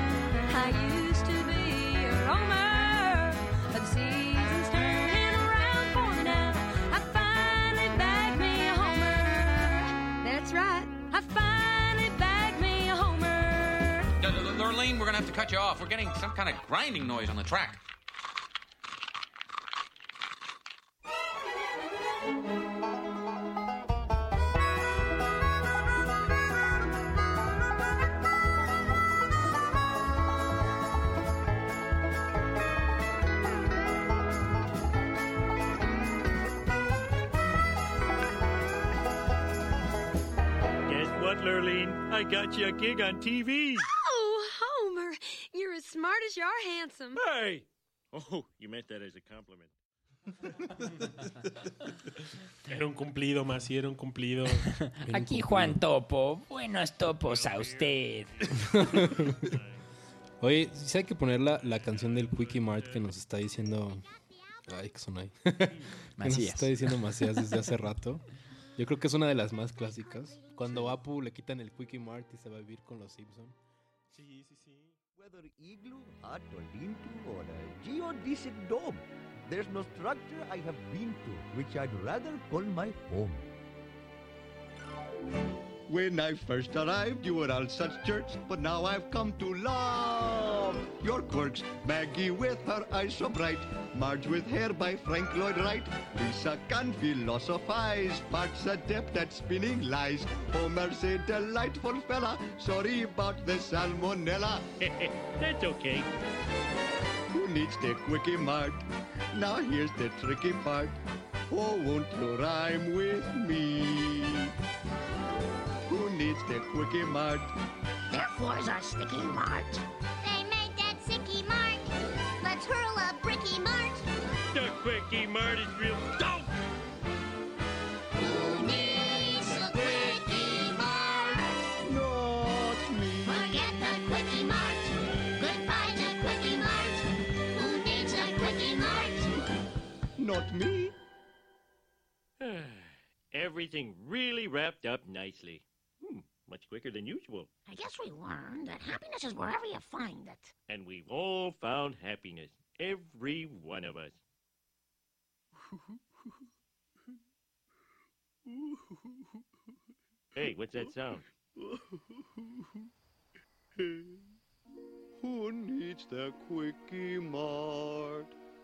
I used to be a roamer, but the season's turning around for me now. I finally bagged me a homer. That's right. I finally bagged me a homer. Lurleen, we're gonna have to cut you off. We're getting some kind of grinding noise on the track. Guess what, Lurleen? I got you a gig on TV. Oh, Homer, you're as smart as you are handsome. Hey! Oh, you meant that as a compliment. Era un cumplido, más era un cumplido. Aquí Juan Topo. Buenos topos a usted. Oye, si hay que poner la, la canción del Quickie Mart que nos está diciendo. Ay, que son ahí. que nos Macías. está diciendo Macías desde hace rato. Yo creo que es una de las más clásicas. Cuando Apu le quitan el Quickie Mart y se va a vivir con los Simpson. Sí, sí, sí. Whether igloo, hut, or lean-to, or a geodesic dome, there's no structure I have been to which I'd rather call my home. When I first arrived, you were all such jerks, but now I've come to love your quirks. Maggie with her eyes so bright, Marge with hair by Frank Lloyd Wright, Lisa can philosophize, Bart's adept at spinning lies, Homer's a delightful fella, sorry about the salmonella. That's okay. Who needs the quickie mart? Now here's the tricky part. Oh, won't you rhyme with me? Who needs the quickie mart? That was a sticky mart. They made that sicky mark. Let's hurl a bricky mark. The quickie mart is real dope. Who needs a quickie mart? Not me. Forget the quickie mart. Goodbye to quickie mart. Who needs a quickie mart? Not me. Everything really wrapped up nicely. Hmm, much quicker than usual. I guess we learned that happiness is wherever you find it. And we've all found happiness. Every one of us. Hey, what's that sound? Who needs the quickie mart?